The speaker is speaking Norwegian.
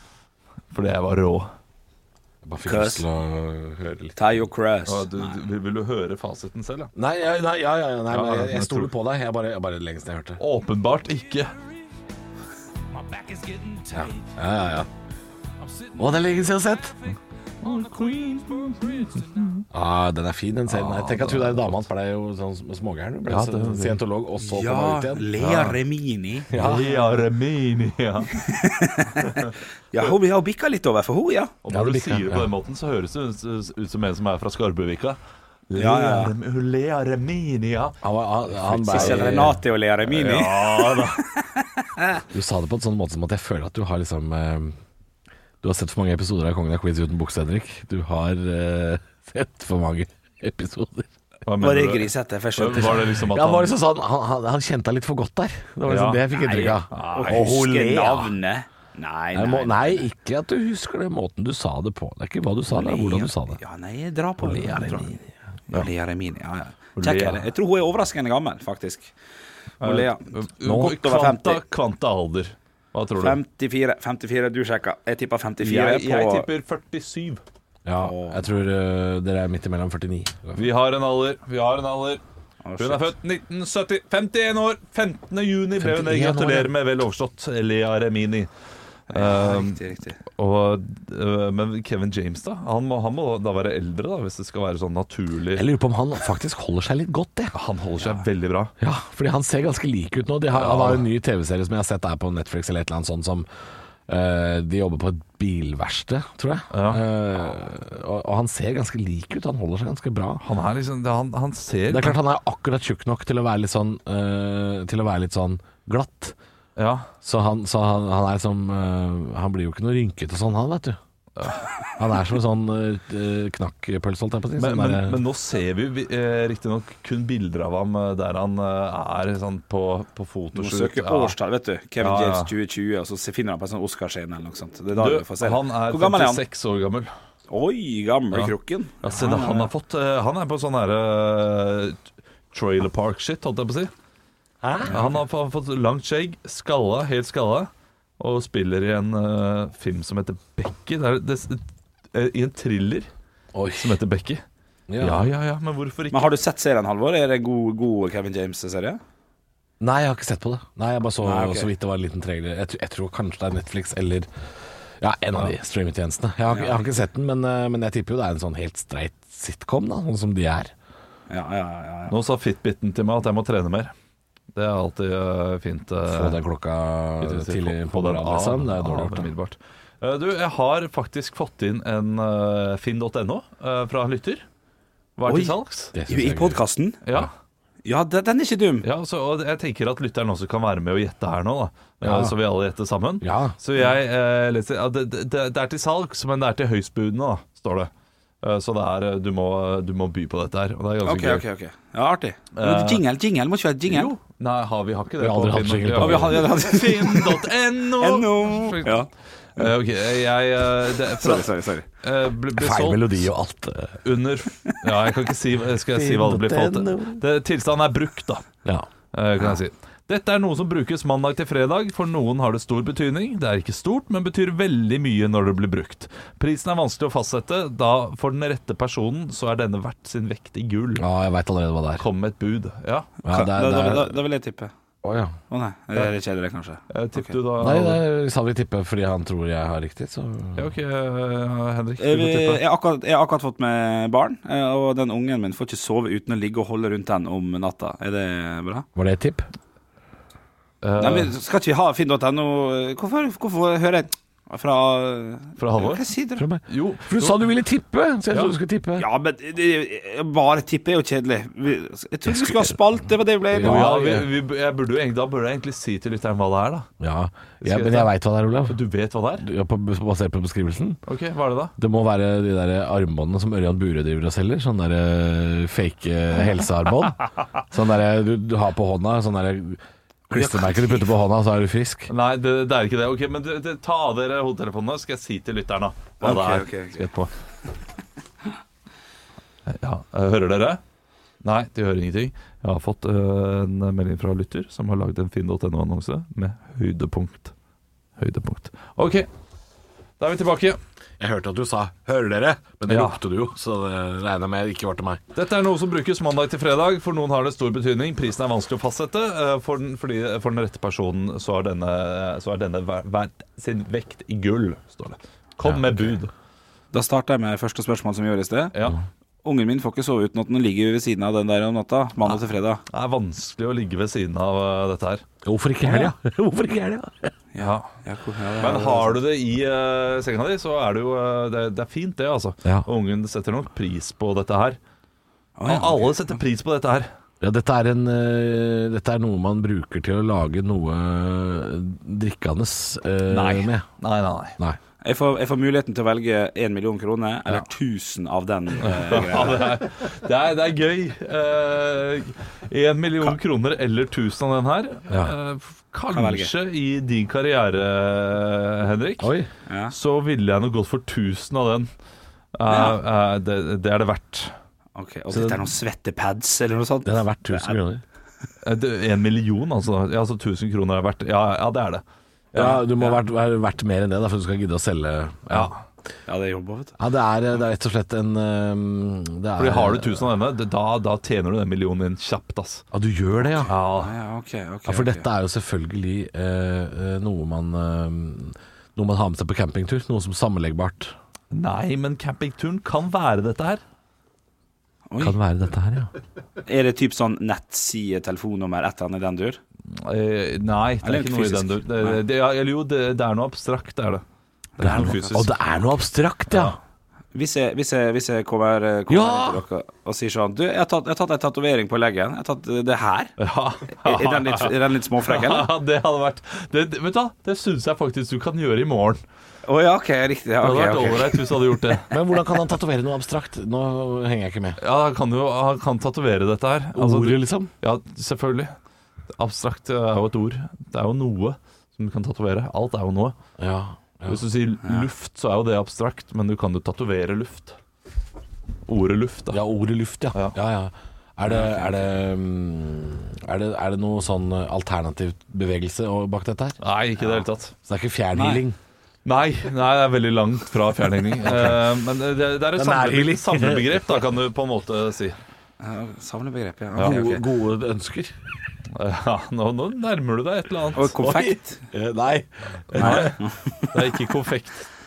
Fordi jeg var rå. Jeg bare fikk lyst til å høre litt. Tie your cross. Ja, du, du, vil du høre fasiten selv, ja? Nei, ja, nei, ja, ja, nei, men Ja, jeg, jeg jeg tror- stoler på deg. Jeg bare, jeg bare lengst jeg hørte. Åpenbart ikke. Ja, ja, ja. Å, det er lenge siden jeg har sett. Ah, den er fin, den serien. her. Tenk at hun der dama hans ble jo sånn sm- smågæren. Hun Ble Ja, så- det- scientolog, og så kom hun ut Ja, igjen. Lea Remini. Ja. Lea Remini, ja. Ja, hun har bikka litt over for hun, ja. Og Ja, når det du liker jeg, sier det på ja. den måten, så høres det ut- ut som en som er fra Skarbøvika. Ja, ja. Lea Rem- Lea Reminia. Han, var, han, han Sissel ble, Renate og Lea Remini. Ja da. du sa det på en sånn måte som at jeg føler at du har liksom eh, Du har sett for mange episoder av Kongen av Queens uten bukse, Henrik. Du har eh, sett for mange episoder. Hva mener Var det du? grisete? For jeg skjønte Var det liksom at Ja, han, var han liksom sånn, han, han, han kjente deg litt for godt der. Det var liksom Ja. det jeg fikk inntrykk av. Å Og hun huske ler. navnet. Nei, Nei, må, nei. nei, ikke at du husker den måten du sa det på. Det er ikke hva du sa, det er hvordan du sa det. Ja, nei, jeg drar på Lea jeg drar- Remini. Ja, Lea Remini, ja, ja. Og Kjekk Lea. er det. Jeg tror hun er overraskende gammel, faktisk. Og Lea. Nå- Godt over Kvanta, 50. kvanta alder. Hva tror du? 54, 54 du sjekka. Jeg tippa 54 Jeg, på jeg tipper 47. Ja, jeg tror eh, dere er midt imellom 49. Vi har en alder. Vi har en alder. Å, Hun er shit. født 1970. 51 år. 15. juni ble hun. 51 år, Gratulerer ja. med vel overstått, Lea Remini. Ja, Um, Riktig, riktig. Og, øh, men Kevin James, da? Han må, han må da være eldre, da, hvis det skal være sånn naturlig Jeg lurer på om han faktisk holder seg litt godt, det. Han holder seg veldig bra. Ja, fordi han ser ganske lik ut nå. De har, Han har en ny TV-serie som jeg har sett er på Netflix eller et eller annet sånt som eh, De jobber på et bilverksted, tror jeg. Ja. Eh, og, og han ser ganske lik ut. Han holder seg ganske bra. Han er liksom det- Han, han ser Det er klart han er akkurat tjukk nok til å være litt sånn, eh, til å være litt sånn glatt. Ja. Så han, så han, han er som eh, Han blir jo ikke noe rynkete og sånn, han, vet du. Han er som en sånn eh, knakkpølse, holdt jeg Liksom på å si. Men, sånn men, derre- men nå ser vi vi, eh, riktignok kun bilder av ham eh, der han eh, er sånn på, på Du må fotoshoot. søke Ja. årstall, vet du. Kevin Ja, ja. James 2020, og så finner han på en sånn Oscarscene eller noe sånt. Det er da du, får Du, se. det. han er Hvor gammel er han? 56 år gammel. Oi, gamle Ja. krukken. Ah. Ja, se det han har fått. eh, Han er på sånn herre trailer park-shit, holdt jeg på å si. Ja, Han har fa- fått langt skjegg, skalla, helt skalla, og spiller i en eh, film som heter Becky. Det er, det, eh, I en thriller Oi. som heter Becky. Ja. Ja, ja, ja, men hvorfor ikke? Men har du sett serien, Halvor? Er det en god, god Kevin James-serie? Nei, jeg har ikke sett på det. Nei, Jeg bare så, Nei, ok. så vidt det var en liten trailer. Jeg, tr- jeg tror kanskje det er Netflix eller ja, en av de streametjenestene. Jeg har, ikke- jeg har ikke sett den, men, eh, men jeg tipper jo det er en sånn helt streit sitcom, da, sånn som de er. Ja, ja, ja. ja. Nå sa Fitbiten til meg at jeg må trene mer. Det er alltid eh, fint. eh, Få den klokka fint å si. tidlig Få- få på den morgenen, av- liksom. Det er dårlig av gjort. da. umiddelbart. Eh, Du, jeg har faktisk fått inn en eh, finn.no eh, fra en lytter. Hva er Oi. til salgs? Det synes I, i jeg er gøy. podkasten? Ja. Ja, den den er ikke dum. ja så, og jeg tenker at lytteren også kan være med og gjette her nå, da. Eh, Så vi alle gjetter sammen. Ja. Så jeg eh, leser ja, det, det, det er til salgs, men det er til høystbudene, da, står det. Eh, Så det er, eh, du, må, du må by på dette her. Og det er ganske Ok, gøy. Eh. ok, ok. Ja, artig. Men jingle, jingle, må ikke være jingle. Jo. Nei, har vi har ikke det. Vi har aldri på hatt Finn. jingle på Ja, vi har- Ja, det hadde- Finn.no. NO. Ja. Eh, Ok, jeg eh, det, fra, Sorry, sorry. sorry. eh, ble, ble Feil solgt melodi og alt. eh, under Ja, jeg kan ikke si, skal jeg si hva det blir fått det, Tilstanden er brukt, da, Ja. eh, kan jeg si. Dette er noe som brukes mandag til fredag. For noen har det stor betydning. Det er ikke stort, men betyr veldig mye når det blir brukt. Prisen er vanskelig å fastsette, da for den rette personen så er denne verdt sin vekt i gull. ja, jeg veit allerede hva det er. Kom med et bud. Ja, Ja, det Da, er, det da, da, er, da vil jeg tippe. Å, ja. Å nei, det er litt kjedelig, kanskje. Eh, Tipp Ok. du da. Nei, Aldo. det er- sa vi tippe fordi han tror jeg har riktig, så Ja, ok, eh, Henrik. Eh, Du vi- må tippe. Jeg har akkurat, jeg har akkurat fått meg barn, eh, og den ungen min får ikke sove uten å ligge og holde rundt den om natta. Er det bra? Var det et tipp? Eh, Nei, men Skal ikke vi ha finn.no? Hvorfor, hvorfor hører jeg fra Fra Halvor? Hva sier Tror dere? jeg meg. jo, For du sa du ville tippe, så jeg Ja. trodde du skulle tippe. Ja, men det- det- bare tippe er jo kjedelig. Vi- Jeg trodde vi skulle ha spalt, det var det vi ble enige jo, om. ja, Ja, vi, ja. vi, jeg burde jo, egentlig- da burde jeg egentlig si til lytteren hva det er, da. Ja, ja Men jeg veit hva det er, Olav. Du vet hva det er? Du- ja, på- Basert på beskrivelsen. Ok, Hva er det da? Det må være de der armbåndene som Ørjan Burøe driver og selger. Sånne der eh, fake eh, helsearmbånd. Sånn der du, du har på hånda. Sånne der eh, klistremerker du putter på hånda, så er du frisk. Nei, det, det er ikke det. Ok, Men du, du, ta av dere hodetelefonene, skal jeg si til lytteren da hva Ok, det er. ok, ok. Skal jeg på. Ja, eh, Hører dere? Nei, de hører ingenting. Jeg har fått eh, en melding fra lytter som har lagd en finn.no-annonse med høydepunkt. Høydepunkt. Ok, da er vi tilbake. Jeg hørte at du sa 'hører dere', men det ropte du jo, så det regner jeg med ikke var til meg. Dette er noe som brukes mandag til fredag. For noen har det stor betydning. Prisen er vanskelig å fastsette. eh, For den, fordi, for den rette personen så er denne, eh, så er denne ver, ver, sin vekt i gull, står det. Kom med bud. Da starter jeg med første spørsmål som vi gjorde i sted. Ja. Ungen min får ikke sove uten at den ligger ved siden av den der om natta, mandag til fredag. Det er vanskelig å ligge ved siden av eh, dette her. Hvorfor ikke i helga? Hvorfor ikke i helga? Ja. Ja, hvor- ja, det- Men har du det i eh, senga di, så er det jo eh, det, det er fint, det, altså. Ja. Og Ungen setter nok pris på dette her. Å, ja, ok. Alle setter pris på dette her. Ja, dette er, en, eh, dette er noe man bruker til å lage noe drikkende eh, med. Nei, nei, nei. Nei. Jeg får, jeg får muligheten til å velge 1 million kroner, eller 1000 av den. eh, Ja, greia. det, er, det, er, det er gøy. Én million kroner eller 1000 av den her. Ja. Eh, f- kanskje i din karriere, Henrik, Oi. Ja. så ville jeg nå gått for 1000 av den. Eh, eh, det, det er det verdt. Ok, Og dette er noen svette pads, eller noe sånt? Den er verdt 1000 kroner. Én Eh, million, altså. Ja, altså 1000 kroner er verdt Ja, ja det er det. Ja, du må ha vært, være verdt mer enn det da, for du skal gidde å selge. Ja, Ja, det er jobba, vet du. ja det, er, det er rett og slett en ehm, det er, Fordi Har du 1000 av denne, det- da, da tjener du den millionen din kjapt, ass. Ja, du gjør det, ja. Ah, Ja, ok, ok, Ja, For ok. dette er jo selvfølgelig eh, eh, noe man eh, noe man har med seg på campingtur. Noe som sammenleggbart Nei, men campingturen kan være dette her. Oi. kan være dette her, ja. Er det typ sånn nettside, telefonnummer, et eller annet i den dur? Eh, nei, det er Eller ikke noe i fysisk. den dur. Det, det, ja, eller jo, det, det er noe abstrakt, det er det. Det er noe fysisk. Og det er noe abstrakt, ja. Hvis jeg, hvis jeg, hvis jeg kommer, eh, kommer Ja! inn til dere og sier sånn Du, jeg har tatt, jeg har tatt en tatovering på leggen. Jeg har tatt eh, det her. Ja. Er, er den litt, er den litt småfrekk, eller? Ja, det hadde vært det, det- Vet du hva, det syns jeg faktisk du kan gjøre i morgen. Å ja, ok, riktig. Ja, Det hadde ok, vært ok. ålreit hvis du hadde gjort det. Men hvordan kan han tatovere noe abstrakt? Nå henger jeg ikke med. Ja, Han kan jo han kan tatovere dette her. Altså, Ordet, du, liksom? ja, selvfølgelig. Abstrakt eh, er jo et ord. Det er jo noe som du kan tatovere. Alt er jo noe. Ja. ja. Hvis du sier luft, så er jo det abstrakt, men du kan jo tatovere luft. Ordet luft, da. Ja, ordet luft, ja. Ja. ja, ja. Er, det, er, det, mm, er, det, er det noe sånn alternativ bevegelse og- bak dette her? Nei, ikke i det hele tatt. Så det er ikke fjernhealing? Nei, nei, det er veldig langt fra fjernhegning. Eh, men det, det er et Det er samlebegrep, nærhealing. samlebegrep, da, kan du på en måte si. Ja, Samlebegrep, ja. Ok, ok. Gode, gode ønsker? Eh, Ja, nå, nå nærmer du deg et eller annet. Og konfekt? Eh, Nei. Nei, det er ikke konfekt.